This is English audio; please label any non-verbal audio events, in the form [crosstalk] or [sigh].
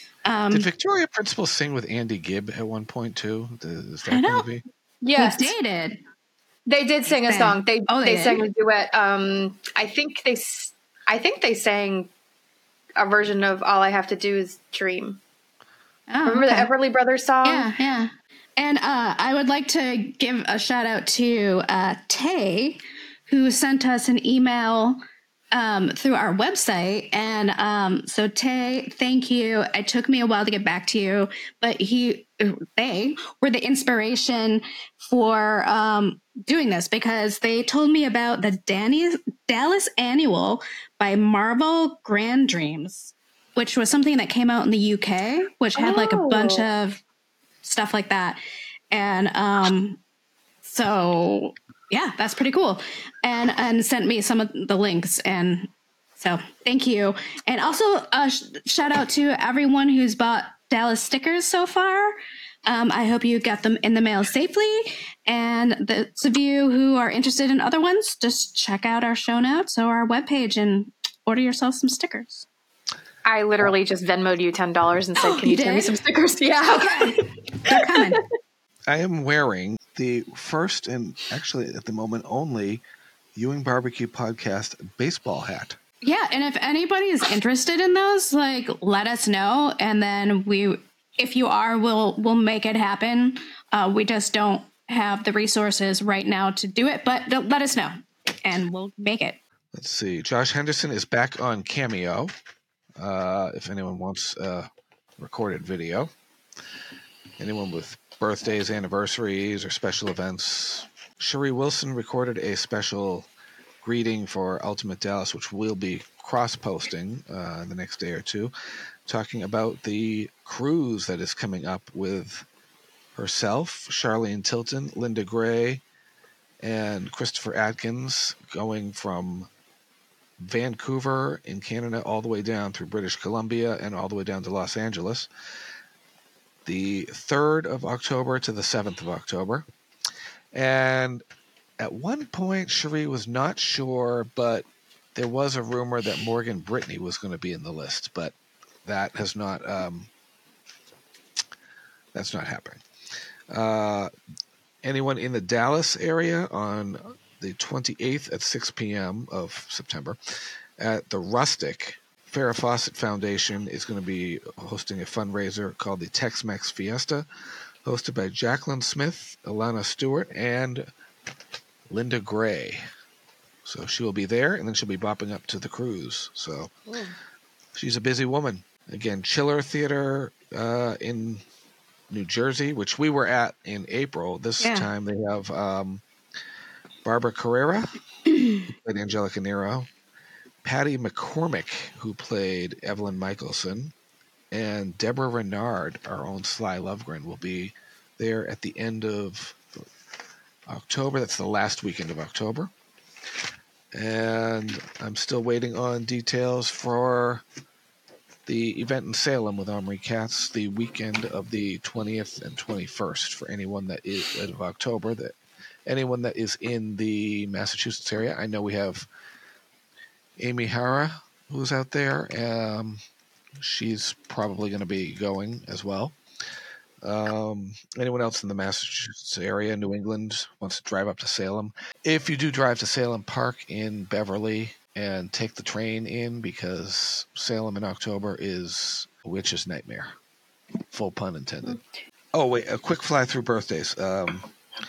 Um Did Victoria Principal sing with Andy Gibb at one point, too? Th- Is I that know. movie? yes, who's dated. they did sing a Bang. song. They Oh, they they, did? sang a duet. Um, I think they s- I think they sang a version of "All I Have to Do Is Dream." Oh, Remember okay. the Everly Brothers song? Yeah, yeah. And uh, I would like to give a shout out to uh, Tay, who sent us an email um, through our website. And um, so, Tay, thank you. It took me a while to get back to you, but he, they were the inspiration for um, doing this because they told me about the Danny, Dallas Annual by Marvel Grand Dreams, which was something that came out in the UK, which had like a bunch Oh. of stuff like that. And um, so yeah, that's pretty cool. And and sent me some of the links and so thank you. And also uh, sh- shout out to everyone who's bought Dallas stickers so far. Um, I hope you got them in the mail safely. And those of you who are interested in other ones, just check out our show notes or our webpage and order yourself some stickers. I literally just Venmoed you ten dollars and said, Oh, "Can you you send me did? some stickers?" [laughs] Yeah. They're coming. I am wearing the first and actually at the moment only Ewing Barbecue Podcast baseball hat. Yeah, and if anybody is interested in those, like let us know, and then we, if you are, we'll we'll make it happen. Uh, we just don't have the resources right now to do it, but th- let us know, and we'll make it. Let's see. Josh Henderson is back on Cameo. Uh, if anyone wants uh, recorded video, anyone with birthdays, anniversaries, or special events, Sheree Wilson recorded a special greeting for Ultimate Dallas, which we'll be cross posting uh, the next day or two, talking about the cruise that is coming up with herself, Charlene Tilton, Linda Gray, and Christopher Atkins going from Vancouver in Canada all the way down through British Columbia and all the way down to Los Angeles. The 3rd of October to the 7th of October. And at one point, Cherie was not sure, but there was a rumor that Morgan Brittany was going to be in the list, but that has not, um, that's not happening. Uh, anyone in the Dallas area on the 28th at 6 p.m. of September at the Rustic. Farrah Fawcett Foundation is going to be hosting a fundraiser called the Tex Mex Fiesta, hosted by Jacqueline Smith, Alana Stewart, and Linda Gray. So she will be there, and then she'll be bopping up to the cruise. So Ooh. she's a busy woman. Again, Chiller Theater uh, in New Jersey, which we were at in April. This Yeah. time they have um, Barbara Carrera, who played Angelica Nero, Patty McCormick, who played Evelyn Michelson, and Deborah Renard, our own Sly Lovegren, will be there at the end of October. That's the last weekend of October. And I'm still waiting on details for the event in Salem with Omri Katz the weekend of the 20th and 21st for anyone that is of October that anyone that is in the Massachusetts area. I know we have Amy Hara who's out there. Um, she's probably going to be going as well. Um, anyone else in the Massachusetts area, New England, wants to drive up to Salem? If you do drive to Salem Park in Beverly and take the train in, because Salem in October is a witch's nightmare. Full pun intended. Oh, wait, a quick fly through birthdays. Um,